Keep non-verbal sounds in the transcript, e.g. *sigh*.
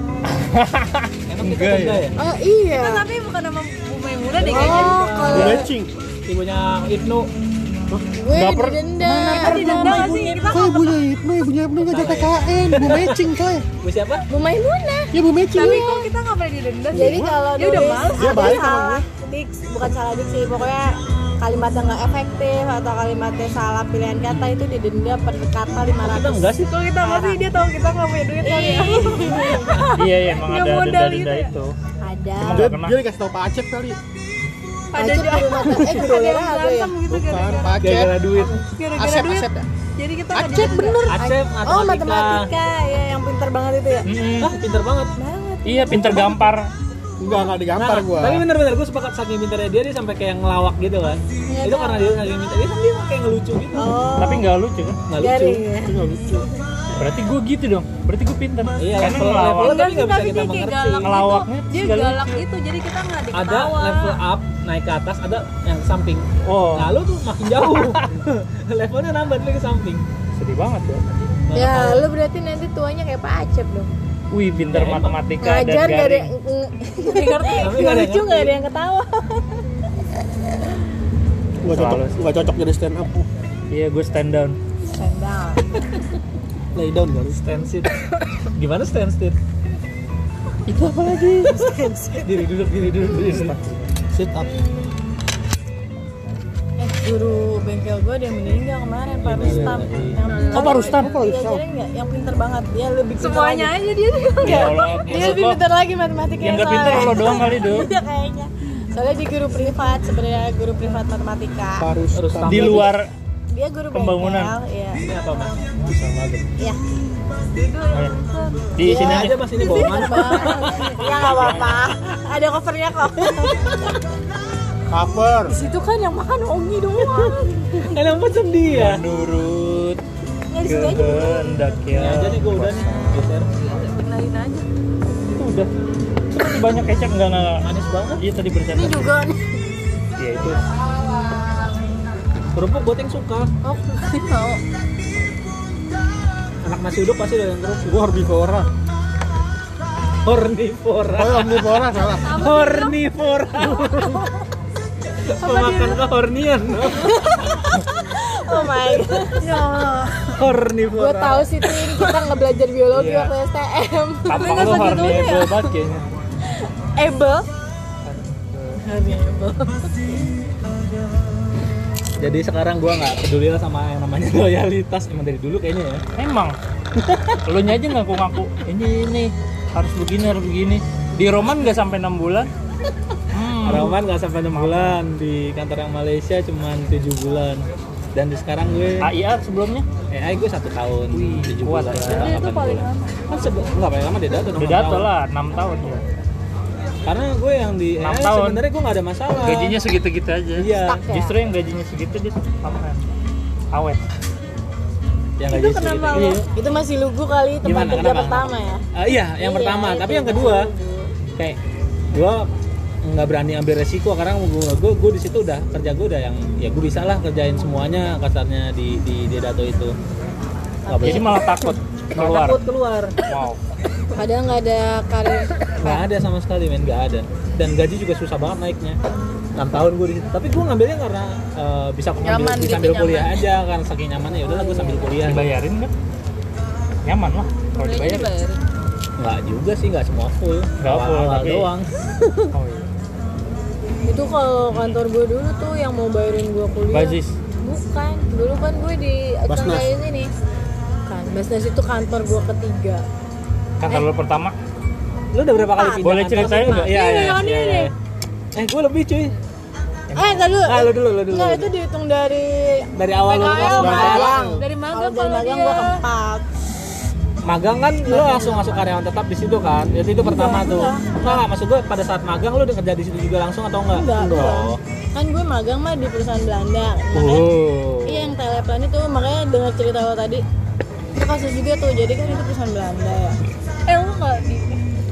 Emang kita Enggak benda ya? ya? Oh iya. Tapi bukan nama Bumi Muda deh kayaknya. Oh kalau Matching. Ibunya Ibnu. gue Nggak per- didenda. Denda nggak sih? Kita Kok ibunya Ibnu, ibunya Ibnu Iya, nggak ada KKN, bu *laughs* matching coy. Bu siapa? Bu Maimunah. Ya bu matching. tapi ya. kok kita nggak pernah didenda sih? Jadi kalau Dia udah nulis males. Dia ada baik sama salah dik, bukan salah dik sih, pokoknya kalimatnya nggak efektif atau kalimatnya salah pilihan kata itu didenda per kata 500 Kita enggak sih. Kalau kita nggak sih dia tahu kita nggak punya Eh, duit kali ya. Iya, iya emang Nggak ada modal denda-denda gitu ya. itu. Ada. Cuma Dia, nggak kena. dia dikasih tau Pak Acep kali. Ada Ada aja. guru mata eh guru Ada yang daerah ada ya. berantem gitu Bukan gara-gara Pak Acep. Gara-gara duit. gara-gara Asep, duit. Asep ya. Jadi kita nggak Acep didenda. bener. Acep Oh matematika. matematika ya yang pintar banget itu ya. Mm-mm. Ah, pinter banget. Banget. Iya, pinter gampar. Enggak, enggak digampar Nah, gua. Tapi bener-bener gue sepakat saking pinternya dia dia sampai kayak ngelawak gitu kan. itu karena dia saking pinter. Dia kan dia kayak ngelucu gitu. Iya, Oh. Tapi nggak lucu kan? Nggak lucu. Garing ya. Berarti gue gitu dong. Berarti gue pinter. Iya, level Karena level tapi Enggak ngelawak. sih, nggak bisa kita tapi dia kayak mengerti. galak Ngelawaknya gitu. Dia nggak lucu. galak gitu, jadi kita nggak diketawa. Ada level up naik ke atas, ada yang ke samping. Oh, Lalu tuh makin jauh. *laughs* Levelnya nambah dia ke samping. sedih banget ya. Nah, Ya kalau- lu berarti nanti tuanya kayak Pak Acep dong. Wih, pinter Ya, emang. matematika Ngajar dan gak ada garing. yang ngerti. Tapi nggak ada yang Lucu ngerti. gak ada yang ketawa. Gua cocok, Selalu sih. gua cocok jadi stand up. Iya, gue stand down. Sandal. lay down kali stand sit. Gimana stand sit? Itu apa lagi? Diri duduk, diri duduk, diri duduk. Sit up. Eh, guru bengkel gue ada yang meninggal kemarin Pak Rustam. Yang Oh, Pak Rustam. Iya, jadi nggak yang pinter banget. Dia lebih pinter Semuanya lagi. Iya. aja dia *laughs* Ya Allah, Dia maksud lebih lo pinter lagi matematika yang gak pinter lo doang kali, Dok. Iya kayaknya. Soalnya di guru privat sebenarnya guru privat matematika. Harus Terus Di luar Dia guru Pembangunan. bengkel, iya. Ini apa, Mas? Iya. Iya. di sini aja. aja Mas ini *laughs* bohongan. Ya nggak apa-apa. Ada covernya kok. cover. Eh, Di situ kan yang makan Ongi doang. Enak banget Kan dia. Menurut Ya di situ aja. kehendak Ini ya. aja nih gue udah nih. Geser. dengerin aja. Itu udah. Cuma tuh banyak kecap enggak enggak. Manis banget. Iya tadi Ini bercanda. juga nih. Iya itu. Kerupuk goteng suka. Oh, *laughs* mau. Anak masih hidup pasti udah yang kerupuk. Gua herbivora. Hornivora. Oh, omnivora salah. Hornivora. Pemakan kehornian. Oh my god. gue Karnivora. tahu sih Tin, kita nggak belajar biologi Iya. waktu STM Tampang Nggak lu segitunya. ya. Carnival banget kayaknya. gitu, able Jadi sekarang gua nggak peduli lah sama yang namanya *laughs* loyalitas emang dari dulu kayaknya ya. *laughs* Emang. Lu nya aja ngaku-ngaku ini ini harus begini harus begini. Di Roman nggak sampai 6 bulan. Hmm. Roman nggak sampai 6 bulan di kantor yang Malaysia cuman 7 bulan. Dan di sekarang gue AIA sebelumnya AI gue 1 tahun, Wih, 7 kuat bulan. ya. setengah Dia itu delapan paling bulan. lama. Kan sebe- nggak paling lama Dedato enam udah dato tahun. lah 6 tahun ya. Karena gue yang di Enam AI tahun. sebenarnya gue nggak ada masalah. Gajinya segitu-gitu aja. Iya. Stuck ya? Justru yang gajinya segitu dia pameran. Awet. Yang Itu gaji kenapa segitu. lo? Iya. itu masih lugu kali tempat Gimana, kerja kenapa? pertama ya Eh, iya, yang Iya, pertama. itu Tapi yang masih kedua, lugu. kayak gue nggak berani ambil resiko karena gue gue, gue di situ udah kerja gue udah yang ya gue bisa lah kerjain semuanya kasarnya di di di dato itu nggak Jadi boleh malah takut keluar. takut keluar Wow. padahal nggak ada karir nggak ada sama sekali men nggak ada dan gaji juga susah banget naiknya 6 tahun gue di situ tapi gue ngambilnya karena eh, bisa ngambil, Nyaman bisa gitu, ambil kuliah nyaman. aja kan saking nyamannya ya udahlah gue sambil kuliah Dibayarin kan? Nyaman lah kalau Kayaknya dibayar. dibayarin. nggak juga sih nggak semua full Nggak full, Awal-awal tapi- doang Oh iya. itu kalau kantor gue dulu tuh yang mau bayarin gue kuliah Basis. bukan dulu kan gue di Basnas. Cangkai sini kan Basnas itu kantor gue ketiga Eh. Kantor lu Kan pertama lu udah berapa kali Empat. pindah boleh kantor? ceritain nggak? Iya, iya, Ini, ini, iya, ini. iya. Eh, gue lebih cuy. eh ntar dulu Ah, lu dulu, lu dulu. Nggak, itu dihitung dari Dari awal lu PKL masuk magang magang. Dari magang kalau dari kalau magang dia. gue keempat Magang kan lu langsung masuk karyawan tetap di situ kan. Jadi itu pertama tuh. Enggak, enggak maksud gue pada saat magang lu udah kerja di situ juga langsung atau enggak? enggak Oh. kan gue magang mah di perusahaan Belanda makanya Oh. Iya yang teleplan itu makanya dengar cerita lo tadi itu kasus juga tuh jadi kan itu perusahaan Belanda ya Eh lu nggak di